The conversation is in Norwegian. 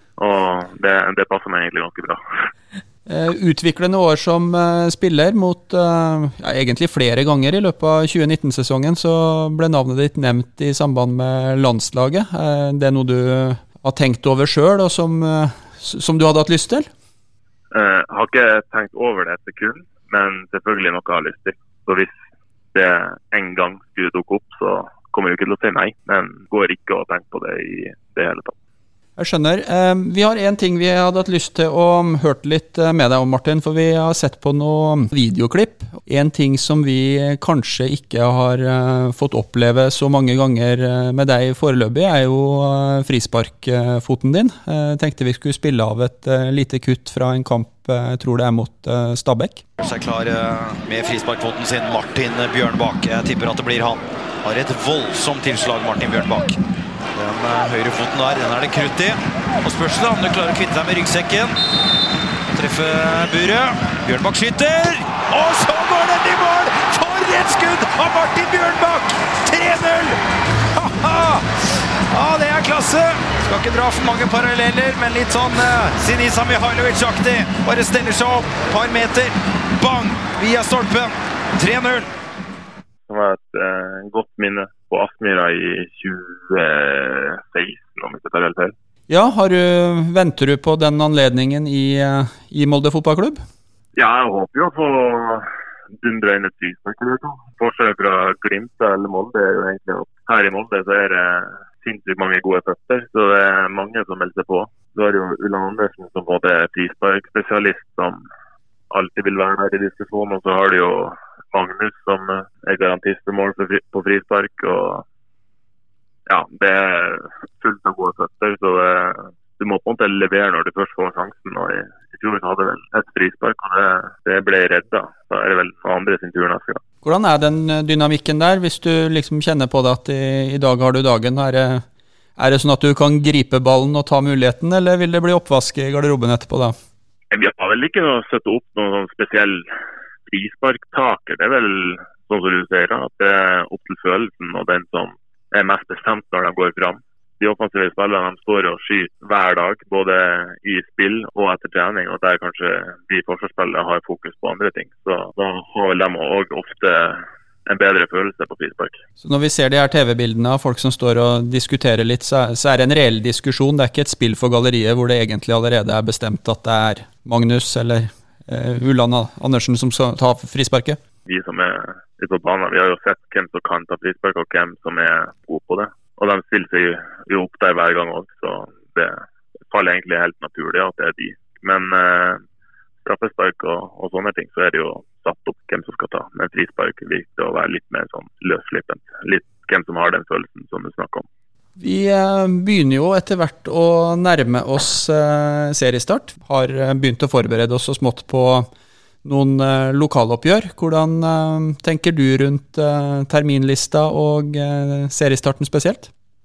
og det, det passer meg egentlig ganske bra. Eh, utviklende år som eh, spiller mot eh, ja, egentlig flere ganger i løpet av 2019-sesongen. Så ble navnet ditt nevnt i samband med landslaget. Det er noe du har tenkt over sjøl, og som, som du hadde hatt lyst til? Jeg har ikke tenkt over det et sekund, men selvfølgelig noe jeg har lyst til. Så hvis det en gang skulle dukke opp, så kommer jeg ikke til å si nei. Men går ikke å tenke på det i det hele tatt. Jeg skjønner. Eh, Vi har én ting vi hadde hatt lyst til å hørt litt eh, med deg om, Martin. For vi har sett på noen videoklipp. En ting som vi kanskje ikke har eh, fått oppleve så mange ganger eh, med deg foreløpig, er jo eh, frisparkfoten din. Jeg tenkte vi skulle spille av et eh, lite kutt fra en kamp, eh, jeg tror det er mot eh, Stabæk. seg klar eh, med frisparkfoten sin. Martin Bjørnbakk. Jeg tipper at det blir han. Har et voldsomt tilslag, Martin Bjørnbakk. Den høyre høyrefoten der, den er det krutt i. Og spørsmålet om du klarer å kvitte deg med ryggsekken. Treffe buret. Bjørnbakk skyter. Og så går den i mål! For et skudd av Martin Bjørnbakk! 3-0! Ha-ha! Ja, det er klasse. Skal ikke dra for mange paralleller, men litt sånn uh, Sinisa Mihailovic-aktig. Bare steller seg opp, par meter. Bang! Via stolpen. 3-0. Det var et eh, godt minne på Aspmyra i 2016, om ikke ikke tar helt feil. Ja, har du, venter du på den anledningen i, eh, i Molde fotballklubb? Ja, jeg håper jo å få dundre inn et frispark. Forskjellen fra Glimt eller Molde er jo egentlig at her i Molde så er det sinnssykt mange gode føtter, så det er mange som melder seg på. Så det jo Ulland Andersen som både er frisparkspesialist som alltid vil være der i diskusjonen, og så har du jo Magnus som er garantist for mål på frispark. og ja, det er fullt av gode føtter, så det, du må på en måte levere når du først får sjansen. og i, i fjor så hadde vel et frispark, og det, det ble redda. Da er det vel andre sin tur neste gang. Hvordan er den eh, dynamikken der, hvis du liksom kjenner på det at i, i dag har du dagen? Er det, er det sånn at du kan gripe ballen og ta muligheten, eller vil det bli oppvask i garderoben etterpå da? Vi har vel ikke noe satt opp noen sånn spesiell frisparktaker. Det vel sånn som du sier, at det er opp til følelsen og den som er mest bestemt når de går fram. De offensive spillerne de står og skyter hver dag, både i spill og etter trening. og Der kanskje de forsvarsspillere har fokus på andre ting. Så Da har vel de òg ofte en bedre følelse på frispark. Så Når vi ser de her TV-bildene av folk som står og diskuterer litt, så er, det en reell diskusjon. Det er ikke et spill for galleriet hvor det egentlig allerede er bestemt at det er Magnus eller Ulland Andersen som skal ta frisparket. Vi som er ute på banen, vi har jo sett hvem som kan ta frispark og hvem som er god på det. Og de stiller seg jo opp der hver gang òg, så det faller egentlig helt naturlig at det er de. Men eh, straffespark og, og sånne ting, så er det jo satt opp hvem som skal ta. Men frispark virker å være litt mer sånn løsslippent. Litt hvem som har den følelsen som du snakker om. Vi eh, begynner jo etter hvert å nærme oss eh, seriestart. Har eh, begynt å forberede oss så smått på noen lokaloppgjør. Hvordan tenker du rundt terminlista og seriestarten spesielt?